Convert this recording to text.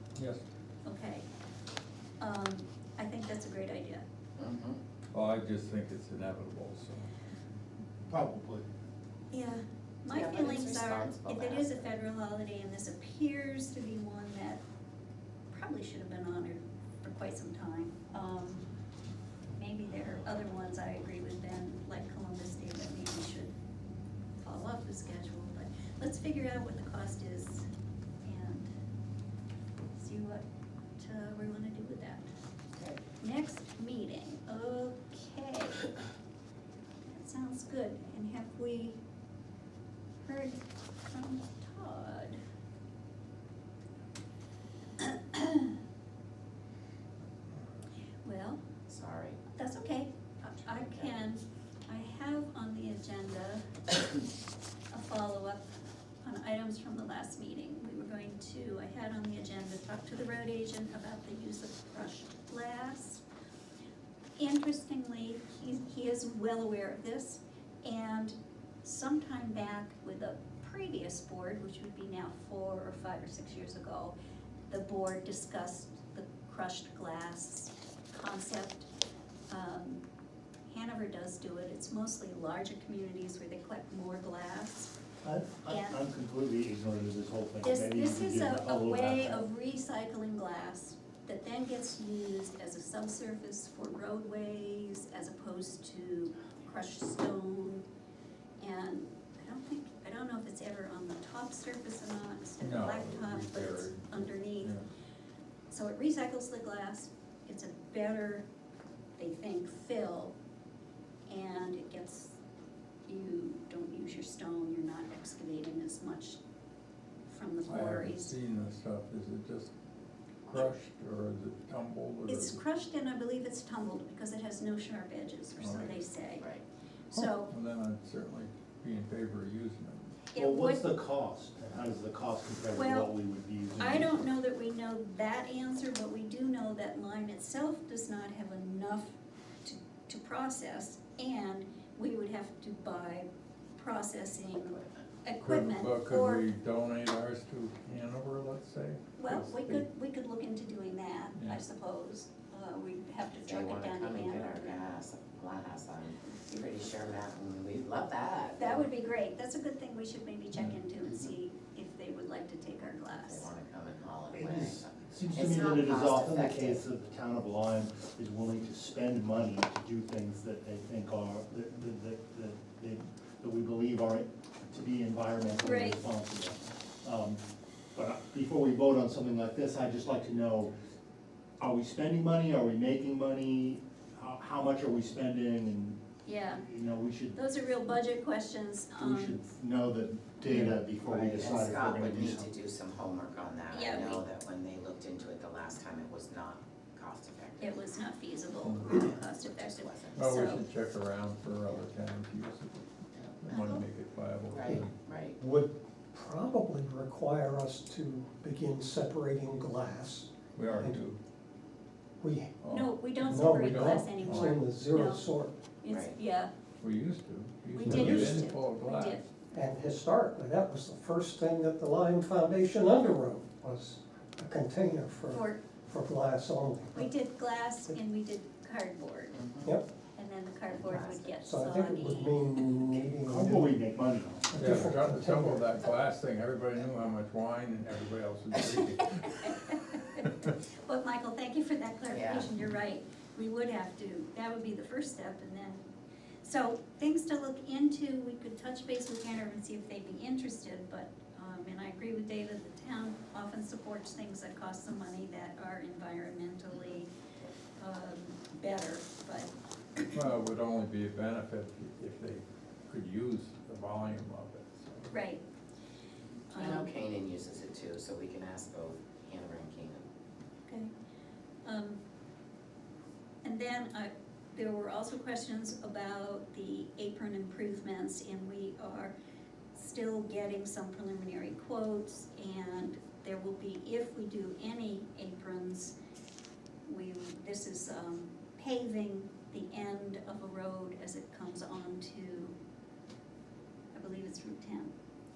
Yes. okay? Um, I think that's a great idea. Mm-hmm. Mhm. Well, I just think it's inevitable, so. Probably. Yeah, my Yeah, but it's feelings are, responsible if to it is a ask. federal holiday and this appears to be one that probably should have been honored for quite some time, um, maybe there are other ones I agree with Ben, like Columbus Day, that maybe should fall off the schedule, but let's figure out what the cost is and see what, uh, we wanna do with that. Okay. Next meeting, okay. That sounds good, and have we heard from Todd? Well, Sorry. that's okay, I- I can, I have on the agenda a follow-up on items from the last meeting. We were going to, I had on the agenda, talk to the road agent about the use of crushed glass. Interestingly, he, he is well aware of this, and sometime back with a previous board, which would be now four or five or six years ago, the board discussed the crushed glass concept. Um, Hanover does do it, it's mostly larger communities where they collect more glass. I, I, Yeah. I'm completely ignorant of this whole thing. This, Maybe you this can is give a, a little way background. of recycling glass that then gets used as a subsurface for roadways as opposed to crushed stone. And I don't think, I don't know if it's ever on the top surface or not, instead No, of blacktop, but it's repaired. underneath. yeah. So it recycles the glass, it's a better, they think, fill, and it gets, you don't use your stone, you're not excavating as much from the I haven't quarries. seen this stuff, is it just crushed or is it tumbled or It's is it? crushed and I believe it's tumbled because it has no sharp edges, or so Alright. they say. Right. So Oh, Well, then I'd certainly be in favor of using it. it Well, what's would, the cost, and how does the cost compare to Well, what we would be using? I don't know that we know that answer, but we do know that lime itself does not have enough to, to process, and we would have to buy processing Equipment. equipment Could- But could or, we donate ours to Hanover, let's say? well, Because we they- could, we could look into doing that, I Yeah. suppose. Uh, we'd have to If they truck it wanna down to come and get our Ann gas, glass, I'm pretty sure Mountain, we'd love that. That would be great, that's a good thing we should maybe check Yeah. into and see if they would like to take our If They glass. wanna come and haul it It away. is- Seems to It's me not that it is cost often the effective. case that the town of Lyme is willing to spend money to do things that they think are, that, that, that, that, they- that we believe are to be environmentally Right. responsible. Um, but I- before we vote on something like this, I'd just like to know, are we spending money, are we making money? How, how much are we spending, Yeah, and, you know, we should, those are real budget questions, we should um, know the data before we Right, and decide if we're Scott gonna would do need to something. do some homework on that. Yeah, I we- know that when they looked into it the last time, it was not cost effective. it was not feasible, cost It just effective. wasn't. Well, we So- should check around for other towns to use it, we wanna Uh-huh. make it viable. Right, right. would probably require us to begin separating glass. We are due. We, Oh, No, we don't No, we separate glass don't. it's anymore. in the zero No. sort, It's, Right. yeah, We used to. we to did have used it to, full of we glass. did, and historically, that was the first thing that the Lime Foundation underwrote, was a container for, for, for glass only. we did glass and we did cardboard, Mhm. Yep, and then the cardboard would get so I think it would soggy. mean needing How will we a make money on it? Yeah, different trying to tumble container. that glass thing, everybody knew how much wine and everybody else was drinking. But Michael, thank you for that clarification, Yeah. you're right, we would have to, that would be the first step, and then, so, things to look into, we could touch base with Hanover and see if they'd be interested, but, um, and I agree with David, the town often supports things that cost some money that are environmentally, um, better, but, Well, it would only be a benefit if they could use the volume of it, so. right. I know Um, Canaan uses it too, so we can ask both Hanover and Canaan. Okay. Um, And then I, there were also questions about the apron improvements and we are still getting some preliminary quotes and there will be, if we do any aprons, we, this is um, paving the end of a road as it comes on to, I believe it's Route ten.